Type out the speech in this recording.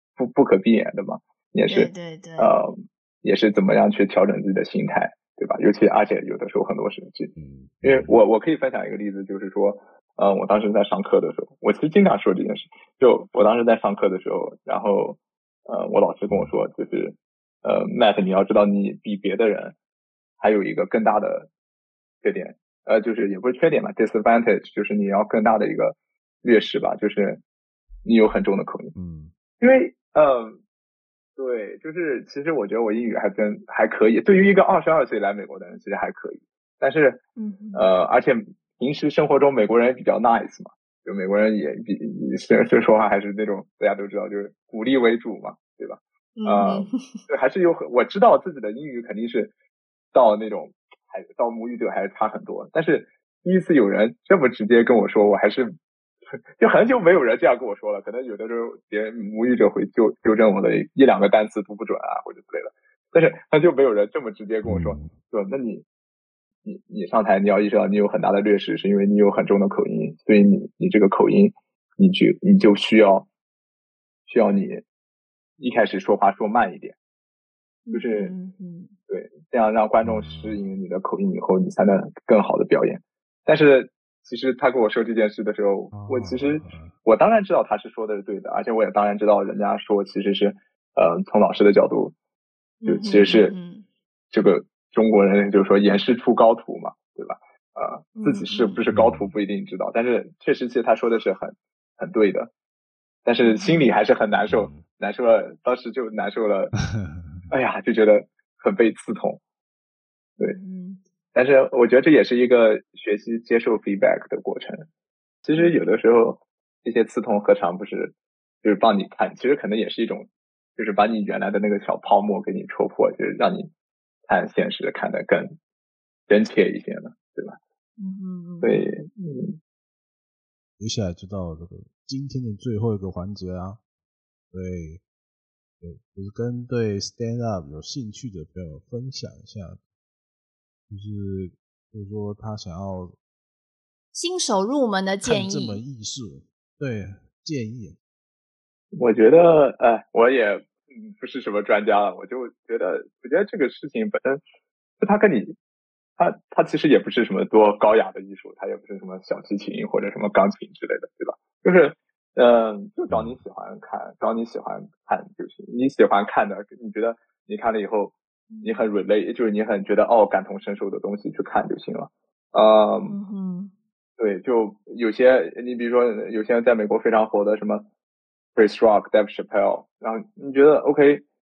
不不可避免的嘛，也是对对对，呃，也是怎么样去调整自己的心态，对吧？尤其而且有的时候很多事情，嗯，因为我我可以分享一个例子，就是说，呃，我当时在上课的时候，我其实经常说这件事，就我当时在上课的时候，然后呃，我老师跟我说，就是呃，Matt，你要知道你比别的人。还有一个更大的缺点，呃，就是也不是缺点吧，disadvantage，就是你要更大的一个劣势吧，就是你有很重的口音。嗯，因为，嗯、呃，对，就是其实我觉得我英语还真还可以，对于一个二十二岁来美国的人，其实还可以。但是，嗯，呃，而且平时生活中美国人也比较 nice 嘛，就美国人也比虽然说话还是那种大家都知道，就是鼓励为主嘛，对吧？啊、还是有很我知道自己的英语肯定是。到那种还到母语者还是差很多，但是第一次有人这么直接跟我说，我还是就很久没有人这样跟我说了。可能有的时候别人母语者会纠纠正我的一两个单词读不准啊，或者之类的，但是他就没有人这么直接跟我说，说那你你你上台你要意识到你有很大的劣势，是因为你有很重的口音，所以你你这个口音你就你就需要需要你一开始说话说慢一点。就是，嗯，对，这样让观众适应你的口音以后，你才能更好的表演。但是，其实他跟我说这件事的时候，我其实我当然知道他是说的是对的，而且我也当然知道人家说其实是，呃，从老师的角度，就其实是这个中国人就是说严师出高徒嘛，对吧？呃，自己是不是高徒不一定知道，但是确实，其实他说的是很很对的，但是心里还是很难受，难受了，当时就难受了。哎呀，就觉得很被刺痛，对，嗯，但是我觉得这也是一个学习接受 feedback 的过程。其实有的时候这些刺痛何尝不是就是帮你看，其实可能也是一种，就是把你原来的那个小泡沫给你戳破，就是让你看现实看得更真切一些呢，对吧？嗯嗯嗯，对，嗯。接下来就到这个今天的最后一个环节啊，对。对，就是跟对 stand up 有兴趣的朋友分享一下，就是就是说他想要新手入门的建议，这门艺术，对建议。我觉得，哎，我也不是什么专家了，我就觉得，我觉得这个事情本身，就他跟你，他他其实也不是什么多高雅的艺术，他也不是什么小提琴或者什么钢琴之类的，对吧？就是。嗯，就找你喜欢看，找你喜欢看就行。你喜欢看的，你觉得你看了以后，你很 relate，就是你很觉得哦感同身受的东西去看就行了。嗯，嗯对，就有些你比如说有些在美国非常火的什么 Chris Rock、Dave Chappelle，然后你觉得 OK，